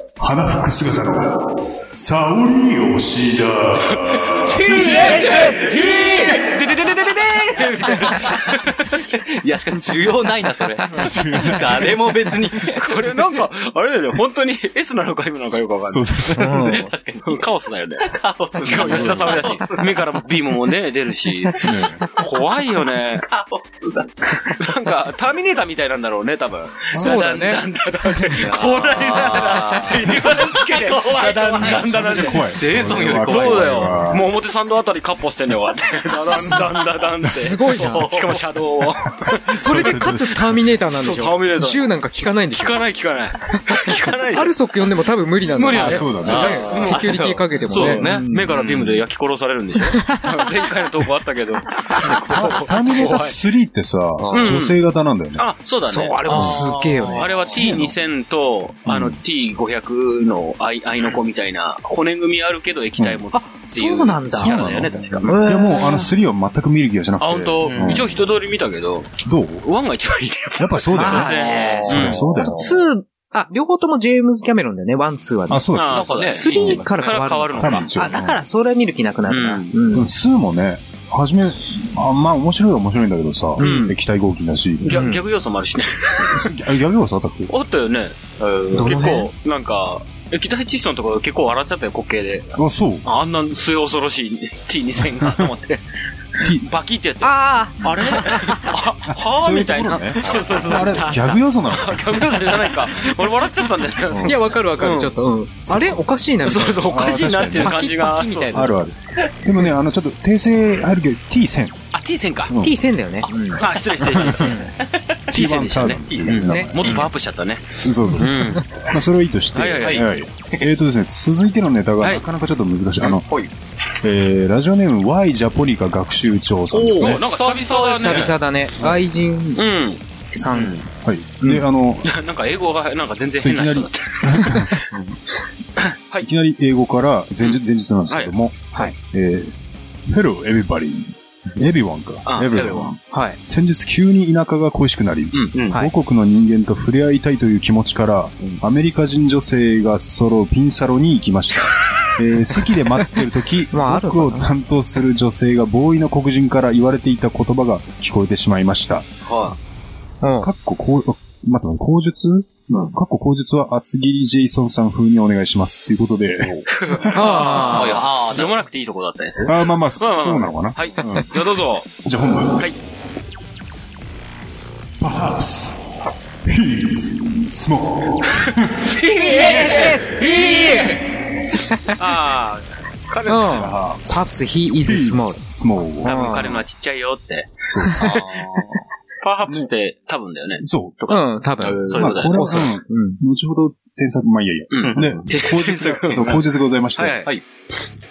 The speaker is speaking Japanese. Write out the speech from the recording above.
花服姿の、沙織推しだ。でででででででーみたいないや、しかし需要ないな、それ。誰も別に。これなんか、あれだよね。本当に S なのか M なのかよくわかんなそうそうそう。確かに。い。カオスだよね。カオス。しかも吉田さんだし、目からもビームもね、出るし。怖いよね。カオスだ。なんか、ターミネーターみたいなんだろうね、多分。そうだね。だんだんだんだんって怖いなあ言われつけて。怖い怖いだんだんだんだんって怖い。ジェイソンより怖いそうだよ。もう表参道あたりカッポしてんのよ、こうやって。だんだんだんだんって。すごいじゃんしかもシャドウを。それで、かつターミネーターなんでしそょうターミネーター銃なんか効かないんでし聞ょかない聞かない。聞かないアルソック呼んでも多分無理なんだよね無理だそうだね。ねセキュリティかけてもそうね。ですね。目からビームで焼き殺されるんでしょ。前回の投稿あったけど。タターミネーター3ってさ、い女性型なんだよね。あ、そうだね。あれもすっげえよね。あれは T2000 と、あの T500 の愛愛の子みたいな、骨組みあるけど液体もっていう。そうなんだキャラだよね、確か。いやもう、あの3は全く見る気がしなくあ、て。本当、うん一応人通り見たけど、どうワンが一番いいね。やっぱそうだよまあね。ねそりゃそうだよ。ツー、あ、両方ともジェームズ・キャメロンだよね、ワン、ツーはねあ、。そうだあなあ、んそかうねだね。 3から変わるのか変わるの多分か。違う。あ、だからそれは見る気なくなるな。うんでうもん。 2もね、はじめ、あまあ面白いは面白いんだけどさ、ん液体合金だし。逆逆要素もあるしね。 あ、やめようさ、たっけあったよね。どの結辺構、なんか、液体窒素のところ結構笑っちゃったよ、滑稽で。あ、そう。ああんな末恐ろしい T2000 が、と思って。バキってやって、ああ れあ、はぁそういみうとたこいろな。ねそうそうそう。あれ、ギャグ要素なのか逆要素じゃないか。俺笑っちゃったんだよあ。ね。いや、わかるわかうんる、ちょっと。うん。あれおかしいな、みたいそうそう、おかしいなっていう感じが。パキッパキみたいなそうあるある。でもね、あの、ちょっと訂正入るけど、T1000。そうあ、T1000 か。な。T1000 だよね。うんあ、失礼失礼失礼失礼。T1000 でしたね。 T1000 ターボねもっとパワーアップしちゃったね。そうそう。うん。まあ、それはいいとして。はいはいはいえーとですね、続いてのネタがはいなかなかちょっと難しい。あの、えー、ラジオネーム Y ジャポニカ学習長さんですおねお、。なんか久々だね。久々だね。外人うん。さん。はい。で、あの、なんか英語が、なんか全然変な人だった。いきなり英語から前日、前日なんですけども、はい。えー、Hello everybody. Everyone か。あ Everyone。はい。先日急に田舎が恋しくなり、うんうん。はい母国の人間と触れ合いたいという気持ちから、アメリカ人女性が揃うピンサロに行きました。えー席で待ってる時、まああるか僕を担当する女性がボーイの黒人から言われていた言葉が聞こえてしまいました。うん。かっここう、あ待って、口述かっこ口述は厚切りジェイソンさん風にお願いします。ということで、ああいやあー、読まなくていいとこだったやつ。あーまあままあ、あまあそうなのかな。はい。じゃあどうぞ。じゃあ本文。はい。 Perhaps he's small. ああ、彼うん。は、 Perhaps he is small. small. 多分彼のはちっちゃいよって。 パワーハップスって多分だよね。そう。とか、うん、多分。そういうまあことだこれよ。は、うん、後ほど添削、まあいいやいや。うん。ね、口述が、そう、口述がございまして。。はいはい